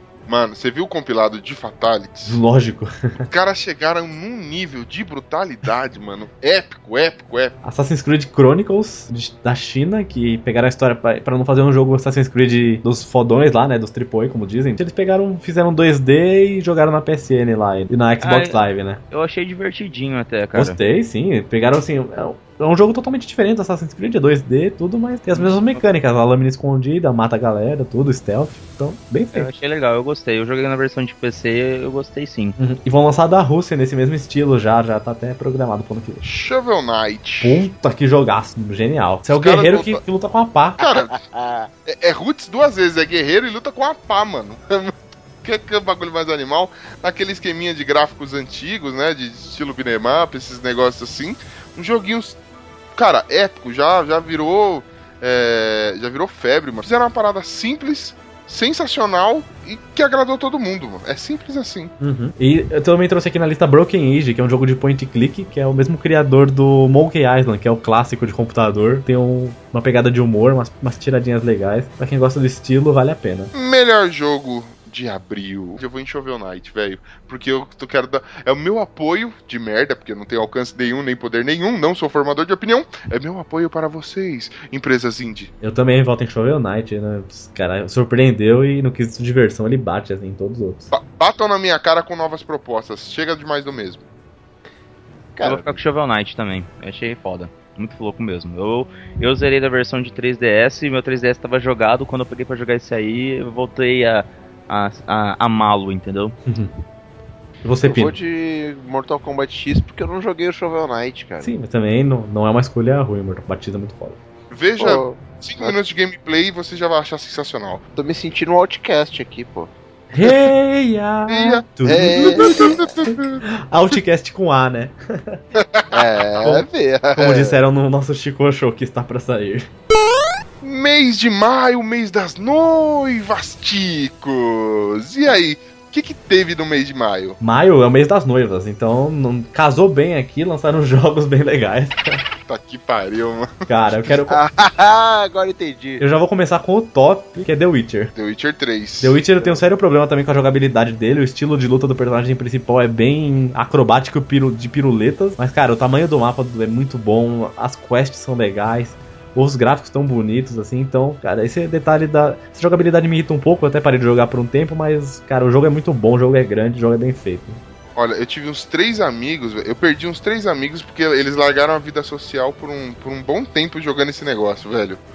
Mano, você viu o compilado de Fatalities? Lógico. Os caras chegaram num nível de brutalidade, mano. Épico, épico, épico. Assassin's Creed Chronicles de- da China, que pegaram a história pra pra não fazer um jogo Assassin's Creed dos fodões lá, né? Dos AAA, como dizem. Eles pegaram, fizeram 2D e jogaram na PSN lá e na Ah, é. Xbox Live, né? Eu achei divertidinho até, cara. Gostei, sim. Pegaram assim. É um- é um jogo totalmente diferente do Assassin's Creed, é 2D, tudo, mas tem as Uhum. mesmas mecânicas. A lâmina escondida, mata a galera, tudo, stealth. Então, bem feito. Eu achei legal, eu gostei. Eu joguei na versão de PC, eu gostei sim. Uhum. E vão lançar da Rússia nesse mesmo estilo já, já tá até programado pro ano que vem. Shovel Knight. Puta que jogaço, genial. Você é o Os caras guerreiro não- que, que luta com a pá. Cara, é, é Roots duas vezes, é guerreiro e luta com a pá, mano. Que, que é o bagulho mais animal, naquele esqueminha de gráficos antigos, né? De estilo binemap, esses negócios assim. Um joguinho, cara, épico, já, já virou. é, já virou febre, mano. Fizeram uma parada simples, sensacional e que agradou todo mundo, mano. É simples assim. Uhum. E eu também trouxe aqui na lista Broken Age, que é um jogo de point and click, que é o mesmo criador do Monkey Island, que é o clássico de computador. Tem um- uma pegada de humor, umas, umas tiradinhas legais. Pra quem gosta do estilo, vale a pena. Melhor jogo de abril. Eu vou em Shovel Knight, velho. Porque eu tô- quero dar. É o meu apoio de merda, porque eu não tenho alcance nenhum, nem poder nenhum, não sou formador de opinião. É meu apoio para vocês, empresas indie. Eu também voto em Shovel Knight, né? Os Cara, surpreendeu e no quesito diversão ele bate, assim, em todos os outros. Ba- batam na minha cara com novas propostas. Chega de mais do mesmo. eu vou Cara, ficar com Shovel Knight também. Eu achei foda. Muito louco mesmo. Eu, eu zerei da versão de 3DS e meu 3DS tava jogado. Quando eu peguei pra jogar esse aí, eu voltei a, a, a amá-lo, entendeu? E você, eu vou Pino? de Mortal Kombat X porque eu não joguei o Shovel Knight, cara. Sim, mas também não, não é uma escolha ruim, Mortal Batida é muito foda. Veja Pô, 5 minutos de gameplay e você já vai achar sensacional. tô me sentindo um outcast aqui, pô. Heia! Heia! Tudo. Outcast com A, né? É, é ver. Como disseram no nosso Chico Show que está pra sair. mês de maio, mês das noivas, ticos. E aí, o que, que teve no mês de maio? Maio é o mês das noivas, então não- casou bem aqui, lançaram jogos bem legais. Tá que pariu, mano. Cara, eu quero. Ah, agora entendi. Eu já vou começar com o top, que é The Witcher. The Witcher 3. The Witcher tem um sério problema também com a jogabilidade dele. O estilo de luta do personagem principal é bem acrobático piru- de piruletas. Mas, cara, o tamanho do mapa é muito bom, as quests são legais. Os gráficos estão bonitos, assim, então, cara, esse detalhe da. Essa jogabilidade me irrita um pouco, eu até parei de jogar por um tempo, mas, cara, o jogo é muito bom, o jogo é grande, o jogo é bem feito. Olha, eu tive uns três amigos, velho. eu perdi uns três amigos porque eles largaram a vida social por um, por um bom tempo jogando esse negócio, velho.